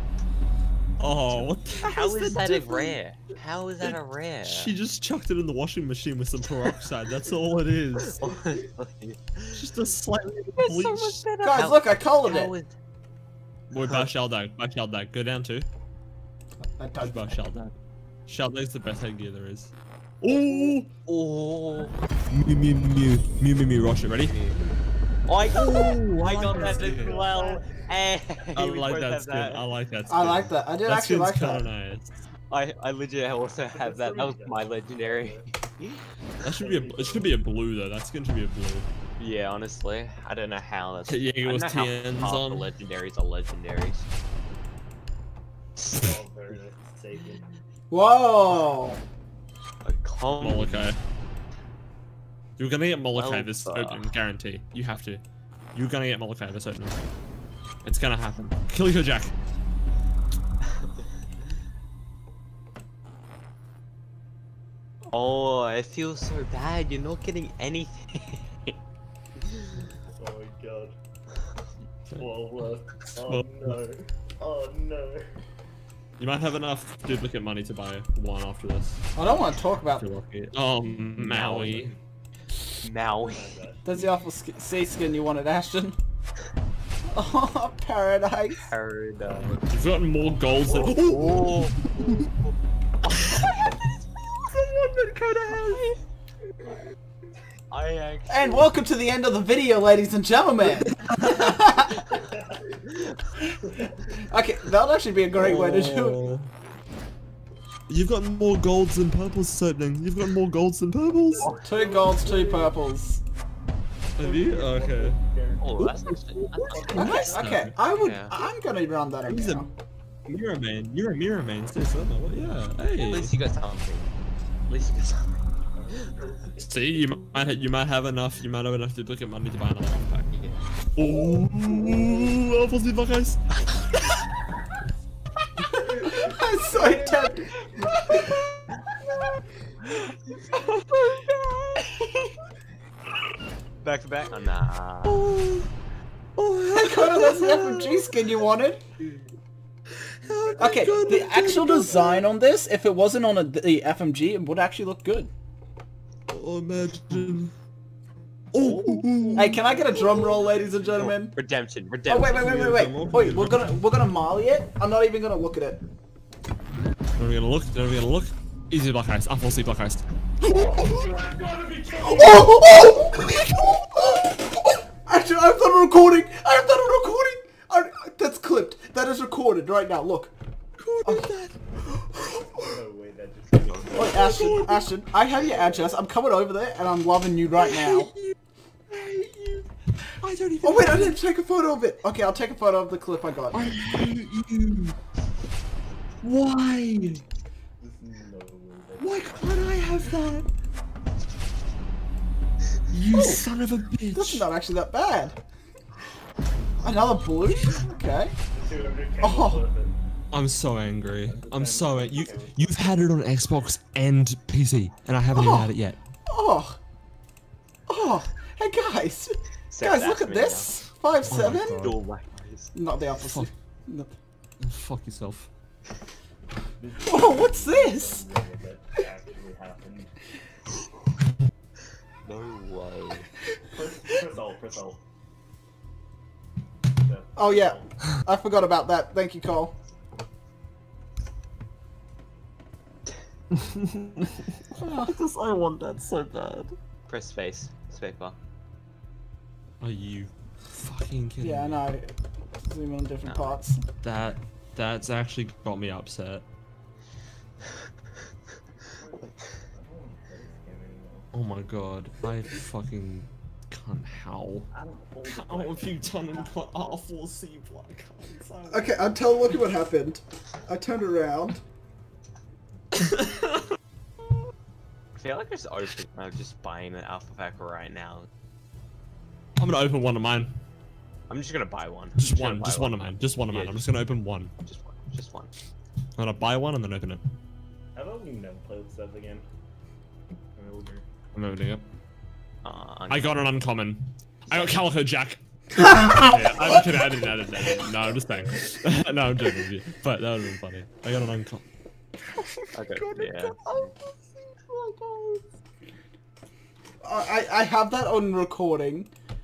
Oh, what the How hell is that a rare? How is that a rare? She just chucked it in the washing machine with some peroxide. That's all it is. Just a slightly That's so much better. Guys, How- look, I colored how it. is- Boy, buy Shaldag. Buy Shaldag. Go down two. I Just don't- buy Shaldag. Shaldag's the best headgear there is. Oh! Oh. Mew mew mew mew mew mew. Rush it. Ready? Oh, I, Ooh, I I got like that as well. Eh, hey, I like that skin. I like that skin. I like that. I did That actually like kinda that. nice. I, I legit also have that. That was my legendary. That should be a. It should be a blue though. That skin should be a blue. Yeah, honestly, I don't know how that's. Yeah, it was don't know how TNs half on. the legendaries are legendaries. Oh, very nice. Save it. Whoa! A common. Molokai. You're gonna get Molokai Well, this uh, opening, guarantee. You have to. You're gonna get Molokai this opening. It's gonna happen. Kill your Jack. Oh, I feel so bad. You're not getting anything. Oh my god. 12 left. Oh no. Oh no. You might have enough duplicate money to buy one after this. I don't want to talk about. If you're. Oh, Maui. Maui. My. That's the awful sk- sea skin you wanted, Ashton. Oh, paradise. Paradise. You've gotten more goals than. Oh. I actually. And welcome to the end of the video, ladies and gentlemen. okay, that would actually be a great way to do it. Oh. You've got more golds than purples this opening. You've got more golds than purples. Two golds, two purples. Have you? Okay. Oh, that's actually. That's Okay, Nice, okay. though. I would. Yeah. I'm gonna run that He's a now. mirror man. You're a mirror man. Stay summer. What? Yeah. At least you got something. At least you got something. See, you might you might have enough. You might have enough duplicate money to buy another one pack. Yeah. Oh, Alphonse die Wachheis. I'm so tempted. back to back? Oh, nah. I got it. That's the FMG skin you wanted. Okay, the actual design on this, if it wasn't on a, the FMG, it would actually look good. Oh, imagine. Oh. Hey, can I get a drum roll, ladies and gentlemen? Redemption. redemption. Oh Redemption. wait, wait, wait, wait, wait. Wait, we're gonna we're gonna molly it. I'm not even gonna look at it. Are we gonna look? Are we gonna look? Easy black ice. Unfull sea black ice. Oh oh, oh, oh, oh! Actually, I've done a recording. I've done a recording. I, that's clipped. That is recorded right now. Look. recorded that. Way that just Wait, Ashton, Ashton, I have your address. I'm coming over there and I'm loving you right now. I hate you. I don't even. Oh wait, I didn't take a photo of it. Okay, I'll take a photo of the clip I got. I hate you. Why? No Why can't I have that? You oh, son of a bitch. That's not actually that bad. Another blue? Okay. I'm Oh. oh. I'm so angry. I'm so ang- you. You've had it on Xbox and PC, and I haven't Oh. even had it yet. Oh. Oh. Hey guys. Set Guys, look at this. Five oh seven. God. now. Dual black eyes. Not the opposite. Fuck. Not- Oh, fuck yourself. Oh, what's this? that actually happened. No way. Press, press all, press all. Oh yeah. I forgot about that. Thank you, Cole. I want that so bad. Press space. Spacebar. Are you fucking kidding Yeah, I know. Zoom in different No. parts. That that's actually got me upset. Oh my god, I fucking can't howl. How have you done and got R4C black cards? Okay, I'll tell look at what happened. I turned around. I feel like I just open. I'm just buying an alpha pack right now. I'm gonna open one of mine. I'm just gonna buy one. Just I'm one, just one of mine, just one of Yeah, mine. I'm just gonna open one. Just one. Just one. I'm gonna buy one and then open it. How about we never play with stuff again? I'm older. I'm opening it. Uh, I got an uncommon. I got Calico Jack. yeah, I'm kidding. I didn't. I didn't. I didn't. No, I'm just saying. no, I'm joking with you. But that would have been funny. I got an uncommon. Okay, yeah. I I have that on recording.